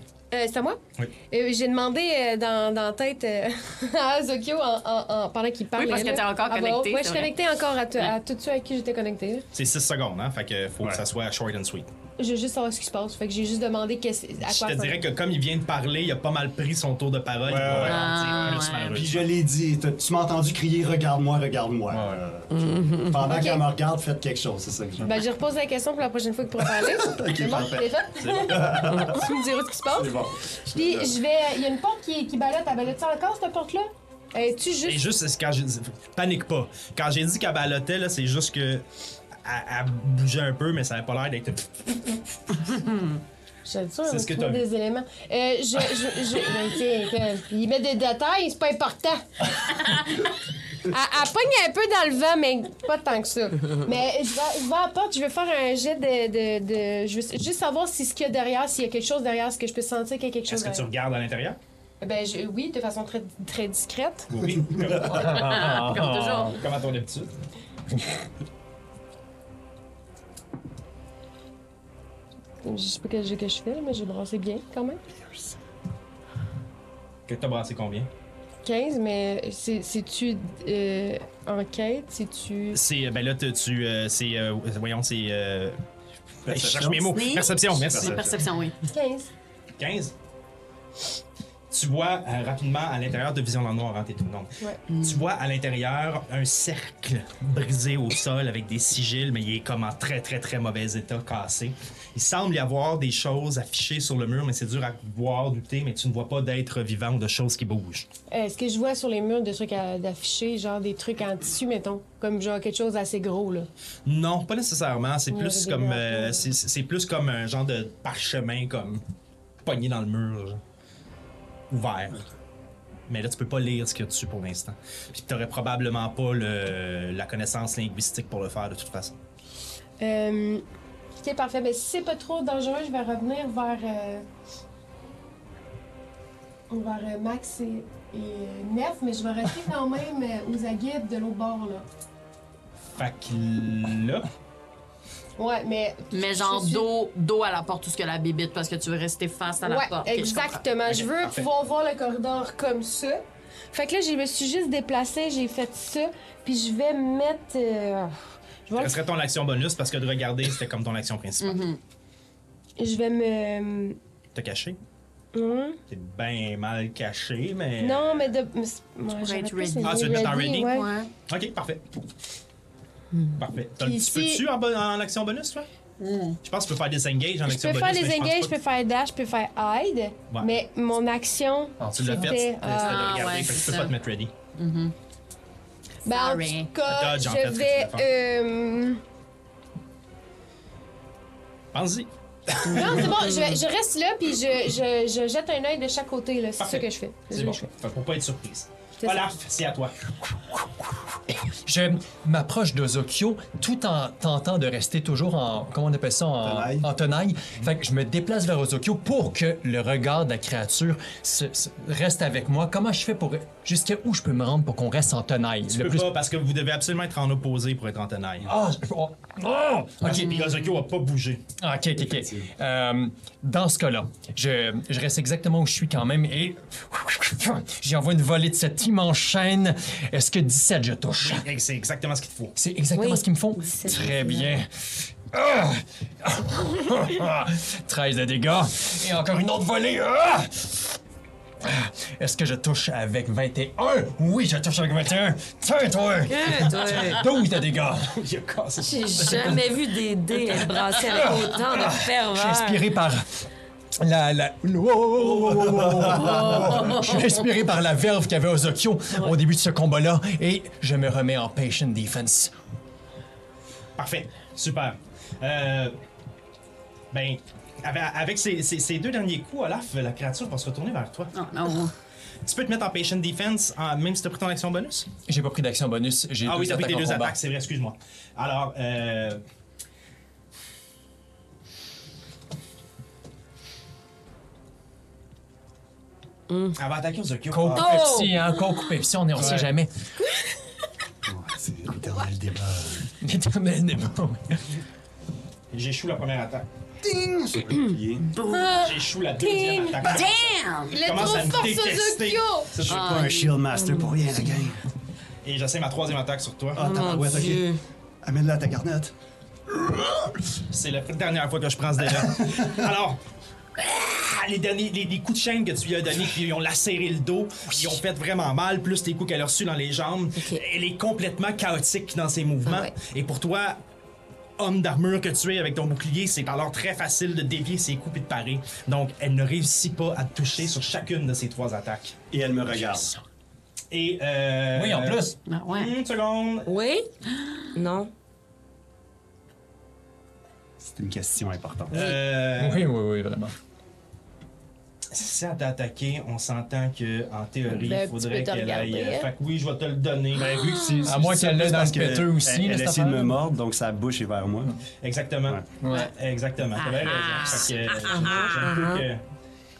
Euh, c'est à moi? Oui. Euh, J'ai demandé euh, dans, dans tête euh, à Zokyo en, en- en- pendant qu'il parlait. parce que là. t'es encore Ah, bah, connectée, c'est ouais, je suis vrai. connectée encore à, tout- à tous ceux à qui j'étais connectée. là. C'est 6 secondes, hein? Fait que faut Ouais. que ça soit short and sweet. Je veux juste savoir ce qui se passe. Fait que j'ai juste demandé qu'est-ce- à Je quoi te ça- dirais que comme il vient de parler, il a pas mal pris son tour de parole. il va en dire ouais. Ah, plus, ouais. malheureusement. Puis je l'ai dit, t'as- tu m'as entendu crier Regarde-moi, regarde-moi. Euh, Pendant qu'elle me regarde, faites quelque chose, c'est ça que je veux. Ben, je repose la question pour la prochaine fois que pourra parler. C'est bon? parfait. C'est fait? Tu me diras ce qui se passe. C'est bon. Puis, je vais. Il y a une porte qui, qui balotte. Elle balotte ça encore, cette porte-là? Es-tu Et juste. juste, c'est quand j'ai dit- panique pas. Quand j'ai dit qu'elle balotait, là, c'est juste que. Elle, elle bougeait un peu, mais ça avait pas l'air d'être. Je suis sûre, C'est ce tu que mets t'as vu. des éléments. Euh, je. je, je... ben, tiens, que- il met des détails, c'est pas important. elle, elle pogne un peu dans le vent, mais pas tant que ça. Mais je vais, je vais à la porte, je vais faire un jet de. de, de- je veux juste savoir si ce qu'il y a derrière, s'il y a quelque chose derrière, ce que je peux sentir qu'il y a quelque chose Est-ce que tu derrière. regardes à l'intérieur? Ben je- oui, de façon très, très discrète. Oui, comme, Oh. Comme toujours. comme à Ah. ton habitude. Je sais pas quel jeu que je fais, là, mais j'ai brassé bien quand même. Que t'as brassé combien? 15, mais c'est- c'est-tu euh, enquête? C'est-tu. C'est, ben là, t'as- tu, euh, c'est, euh, voyons, c'est, euh, je cherche mes mots. Sneak. Perception, merci. C'est perception, oui. 15. 15. Tu vois euh, rapidement à l'intérieur de Vision dans le Noir, hein, t'es tout le monde. Ouais. Tu vois à l'intérieur un cercle brisé au sol avec des sigils, mais il est comme en très très très mauvais état, cassé. Il semble y avoir des choses affichées sur le mur, mais c'est dur à voir, douter, mais tu ne vois pas d'êtres vivants ou de choses qui bougent. Est-ce Euh, que je vois sur les murs des trucs à- d'afficher, genre des trucs en tissu, mettons? Comme genre quelque chose d'assez gros, là. Non, pas nécessairement. C'est plus des comme, drapeaux, euh, ouais. c'est- c'est plus comme un genre de parchemin comme pogné dans le mur, genre. ouvert. Mais là, tu peux pas lire ce qu'il y a dessus pour l'instant. Puis t'aurais probablement pas le- la connaissance linguistique pour le faire de toute façon. Euh, ok, parfait. Mais si c'est pas trop dangereux, je vais revenir vers. euh, vers euh, Max et, et euh, Nef, mais je vais rester quand même euh, aux aguets de l'autre bord, là. Fait que là, Ouais, mais. Mais genre Je suis- dos, dos à la porte, tout ce que la bibite, parce que tu veux rester face à la ouais, porte. Ok, je exactement. Je, veux pouvoir voir le corridor comme ça. Fait que là, je me suis juste déplacée, j'ai fait ça, puis je vais mettre. euh, je, vais ça serait ton action bonus parce que de regarder, c'était comme ton action principale. Mm-hmm. je vais me. T'as caché? Hum. T'es bien mal caché, mais. Non, mais de. mais c'est- ouais, pourrais j'aurais être pu ready. essayer Ah, tu veux te mettre en ready? ouais. comprends. Ouais. Ok, parfait. Parfait. T'as un Hmm. Puis petit peu si- dessus en, bon- en action bonus, toi? Je pense que tu peux faire des engages en Je action peux bonus. faire mais les pense engages, pas je peux faire dash, je peux faire hide, Ouais. mais mon action. Ah, tu l'as fait, c'était, c'était de ah, regarder, fait ouais, que tu c'est peux pas ça. te mettre ready. Ben, en Sorry. tout cas, Dodge, en fait, je ce que vais. tu voulais euh, Pense-y. Non, c'est bon, je, je reste là, puis je, je, je jette un œil de chaque côté, là. C'est Parfait. ça que je fais. C'est C'est ça bon. que je fais. Fait pour pas être surprise. C'est ça. Olaf, c'est à toi. Je m'approche de Zokyo tout en tentant de rester toujours en. Comment on appelle ça En Tenaille. en tenaille. Fait que je me déplace vers Zokyo pour que le regard de la créature se- se- reste avec moi. Comment je fais pour. Jusqu'à où je peux me rendre pour qu'on reste en tenaille Tu peux pas parce que vous devez absolument être en opposé pour être en tenaille. Ah, je peux- oh, oh! Ok, puis Ozokyo a pas bougé. Ah, Ok, ok, ok. Euh, dans ce cas-là, je, je reste exactement où je suis quand même et j'y envoie une volée de cette immense chaîne. Est-ce que 17 je touche? Et C'est exactement ce qu'il te faut. C'est exactement Oui. ce qu'ils me font. 17, Très bien. Ah! Ah! 13 de dégâts. Et encore une autre volée. Ah! Ah! Est-ce que je touche avec 21? Oui, je touche avec 21. Tiens, toi! 12 de dégâts. Il a cassé. J'ai jamais vu des dés être brassés avec autant de ferveur. Je suis inspiré par la, la- Wow, wow, wow, wow, wow, wow, wow. Je suis inspiré par la verve qu'avait Ozokyo au début de ce combat-là et je me remets en patient defense. Parfait. Super. Euh, ben, avec, avec ces, ces- ces deux derniers coups, Olaf, la créature va se retourner vers toi. Oh, non. Tu peux te mettre en patient defense en- même si t'as pris ton action bonus? J'ai pas pris d'action bonus, j'ai Ah deux oui, t'as pris tes attaques en deux combat. attaques, c'est vrai, excuse-moi. Alors, euh... Hmm. Elle va attaquer aux Okyo. Coke Ah, Pepsi, hein, Coke Pepsi, on ne sait Ouais. jamais. C'est l'éternel débat. L'éternel n'est pas- Oh. J'échoue la première attaque. Ding! Sur le bouclier. J'échoue la deuxième Ding! attaque. Damn! Euh, Il est Commence trop à me fort, Ah. détester. Suzuki! Je suis Ah, pas un shield master pour rien, la gang. Et j'essaie ma troisième attaque sur toi. Ah, t'as ouais, ok. Amène-la à ta garnette. C'est la dernière fois que je prends ce délai. Alors. ah, Les, derniers, les, les coups de chaîne que tu lui as donnés, qui lui ont lacéré le dos, ils ont fait vraiment mal, plus les coups qu'elle a reçus dans les jambes. Elle est complètement chaotique dans ses mouvements. Ah ouais. Et pour toi, homme d'armure que tu es avec ton bouclier, c'est alors très facile de dévier ses coups et de parer. Donc, elle ne réussit pas à te toucher sur chacune de ses trois attaques. Et elle me regarde. Et. euh, Oui, en plus. Ah ouais. Une seconde. Oui? Non. C'est une question importante. Euh, Oui, oui, oui, vraiment. Si elle t'a attaqué, on s'entend que en théorie, il Ben, tu faudrait peux te qu'elle aille. regarder, euh, hein. Fait que oui, je vais te le donner. Ben, Ah, vu que c'est. À moins c'est qu'elle l'ait plus dans parce le péteux que aussi, Elle, là, elle cette essaie de me affaire. mordre, donc sa bouche est vers moi. Euh. Exactement. Ah, Ouais. Ah, Exactement. T'as bien raison. Fait que, euh, j'ai- j'ai un peu que-